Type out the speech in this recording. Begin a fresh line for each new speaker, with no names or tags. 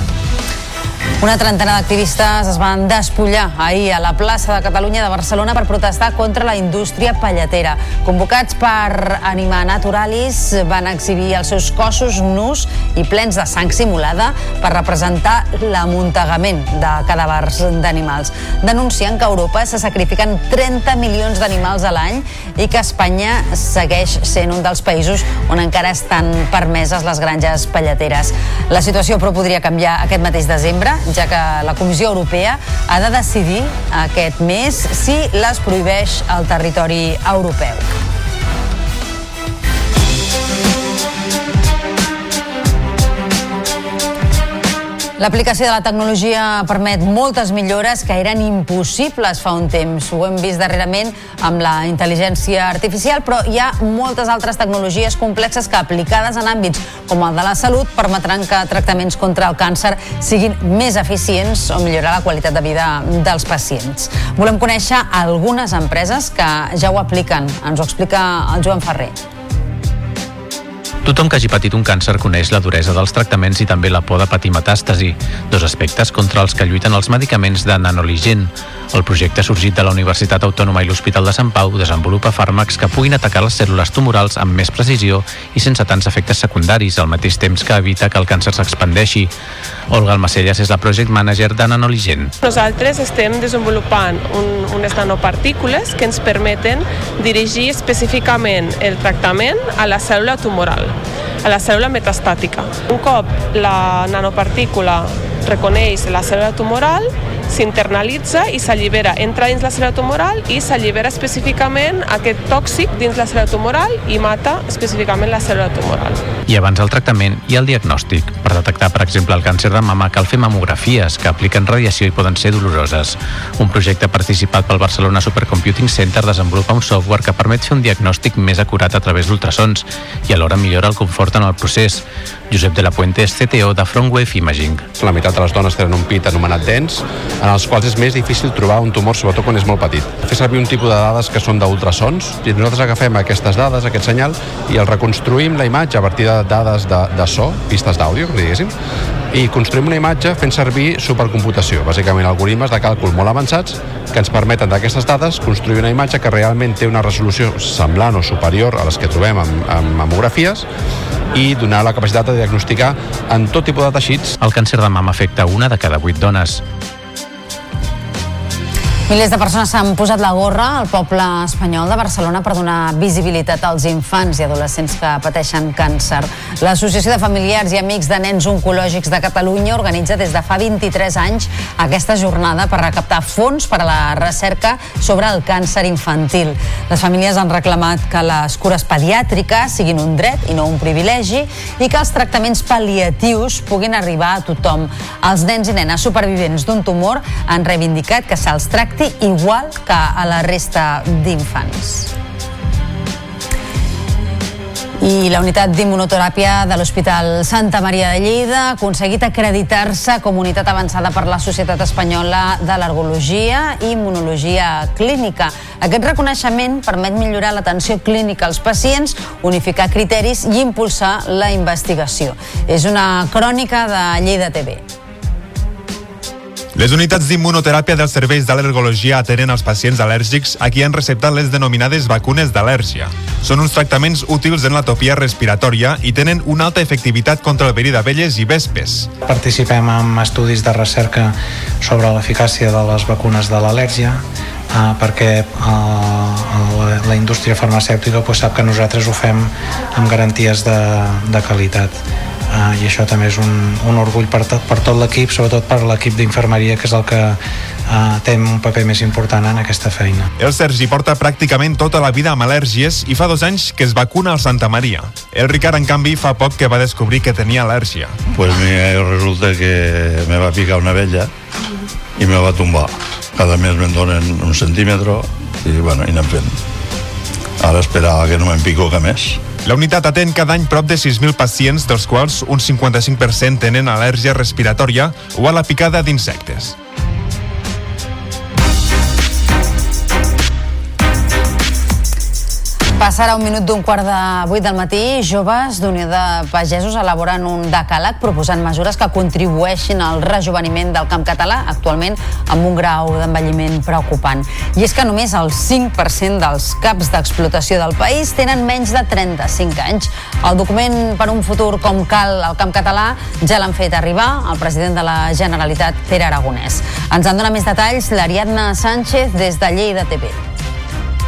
Una trentena d'activistes es van despullar ahir a la plaça de Catalunya de Barcelona per protestar contra la indústria palletera. Convocats per animar naturalis, van exhibir els seus cossos nus i plens de sang simulada per representar l'amuntegament de cadàvers d'animals. Denuncien que a Europa se sacrifiquen 30 milions d'animals a l'any i que Espanya segueix sent un dels països on encara estan permeses les granges palleteres. La situació, però, podria canviar aquest mateix desembre ja que la Comissió Europea ha de decidir aquest mes si les prohibeix al territori europeu. L'aplicació de la tecnologia permet moltes millores que eren impossibles fa un temps. Ho hem vist darrerament amb la intel·ligència artificial, però hi ha moltes altres tecnologies complexes que aplicades en àmbits com el de la salut permetran que tractaments contra el càncer siguin més eficients o millorar la qualitat de vida dels pacients. Volem conèixer algunes empreses que ja ho apliquen. Ens ho explica el Joan Ferrer.
Tothom que hagi patit un càncer coneix la duresa dels tractaments i també la por de patir metàstasi, dos aspectes contra els que lluiten els medicaments de nanoligen. El projecte sorgit de la Universitat Autònoma i l'Hospital de Sant Pau desenvolupa fàrmacs que puguin atacar les cèl·lules tumorals amb més precisió i sense tants efectes secundaris, al mateix temps que evita que el càncer s'expandeixi. Olga Almacelles és la project manager de.
Nosaltres estem desenvolupant un, unes nanopartícules que ens permeten dirigir específicament el tractament a la cèl·lula tumoral a la cèl·lula metastàtica. Un cop la nanopartícula reconeix la cèl·lula tumoral, s'internalitza i s'allibera, entra dins la cèl·lula tumoral i s'allibera específicament aquest tòxic dins la cèl·lula tumoral i mata específicament la cèl·lula tumoral.
I abans del tractament ha el diagnòstic. Per detectar, per exemple, el càncer de mama cal fer mamografies que apliquen radiació i poden ser doloroses. Un projecte participat pel Barcelona Supercomputing Center desenvolupa un software que permet fer un diagnòstic més acurat a través d'ultrasons i alhora millora el confort en el procés. Josep de la Puente és CTO de Frontwave Imaging.
La meitat de les dones tenen un pit anomenat dens, en els quals és més difícil trobar un tumor, sobretot quan és molt petit. Fer servir un tipus de dades que són d'ultrasons, i nosaltres agafem aquestes dades, aquest senyal, i el reconstruïm la imatge a partir de dades de, de so, pistes d'àudio, diguéssim, i construïm una imatge fent servir supercomputació, bàsicament algoritmes de càlcul molt avançats que ens permeten d'aquestes dades construir una imatge que realment té una resolució semblant o superior a les que trobem en mamografies i donar la capacitat de diagnosticar en tot tipus de teixits.
El càncer de mama afecta una de cada vuit dones.
Milers de persones s'han posat la gorra al poble espanyol de Barcelona per donar visibilitat als infants i adolescents que pateixen càncer. L'Associació de Familiars i Amics de Nens Oncològics de Catalunya organitza des de fa 23 anys aquesta jornada per recaptar fons per a la recerca sobre el càncer infantil. Les famílies han reclamat que les cures pediàtriques siguin un dret i no un privilegi i que els tractaments pal·liatius puguin arribar a tothom. Els nens i nenes supervivents d'un tumor han reivindicat que se'ls tracti tracti igual que a la resta d'infants. I la unitat d'immunoteràpia de l'Hospital Santa Maria de Lleida ha aconseguit acreditar-se com unitat avançada per la Societat Espanyola d'Al·lergologia i Immunologia Clínica. Aquest reconeixement permet millorar l'atenció clínica als pacients, unificar criteris i impulsar la investigació. És una crònica de Lleida TV.
Les unitats d'immunoteràpia dels serveis d'al·lergologia atenen els pacients al·lèrgics a qui han receptat les denominades vacunes d'al·lèrgia. Són uns tractaments útils en l'atopia respiratòria i tenen una alta efectivitat contra el verí d'abelles i vespes.
Participem en estudis de recerca sobre l'eficàcia de les vacunes de l'al·lèrgia, eh, perquè eh, la, la indústria farmacèutica pues, sap que nosaltres ho fem amb garanties de, de qualitat uh, i això també és un, un orgull per tot, per tot l'equip, sobretot per l'equip d'infermeria que és el que uh, té un paper més important en aquesta feina.
El Sergi porta pràcticament tota la vida amb al·lèrgies i fa dos anys que es vacuna al Santa Maria. El Ricard, en canvi, fa poc que va descobrir que tenia al·lèrgia.
Pues mira, resulta que me va picar una vella i me va tombar. Cada mes me'n donen un centímetre i, bueno, i anem fent. Ara esperava que no me'n pico que més.
La unitat atén cada any prop de 6.000 pacients, dels quals un 55% tenen al·lèrgia respiratòria o a la picada d'insectes.
Passarà un minut d'un quart de vuit del matí. Joves d'Unió de Pagesos elaboren un decàleg proposant mesures que contribueixin al rejuveniment del camp català, actualment amb un grau d'envelliment preocupant. I és que només el 5% dels caps d'explotació del país tenen menys de 35 anys. El document per un futur com cal al camp català ja l'han fet arribar al president de la Generalitat, Pere Aragonès. Ens en dona més detalls l'Ariadna Sánchez des de Lleida TV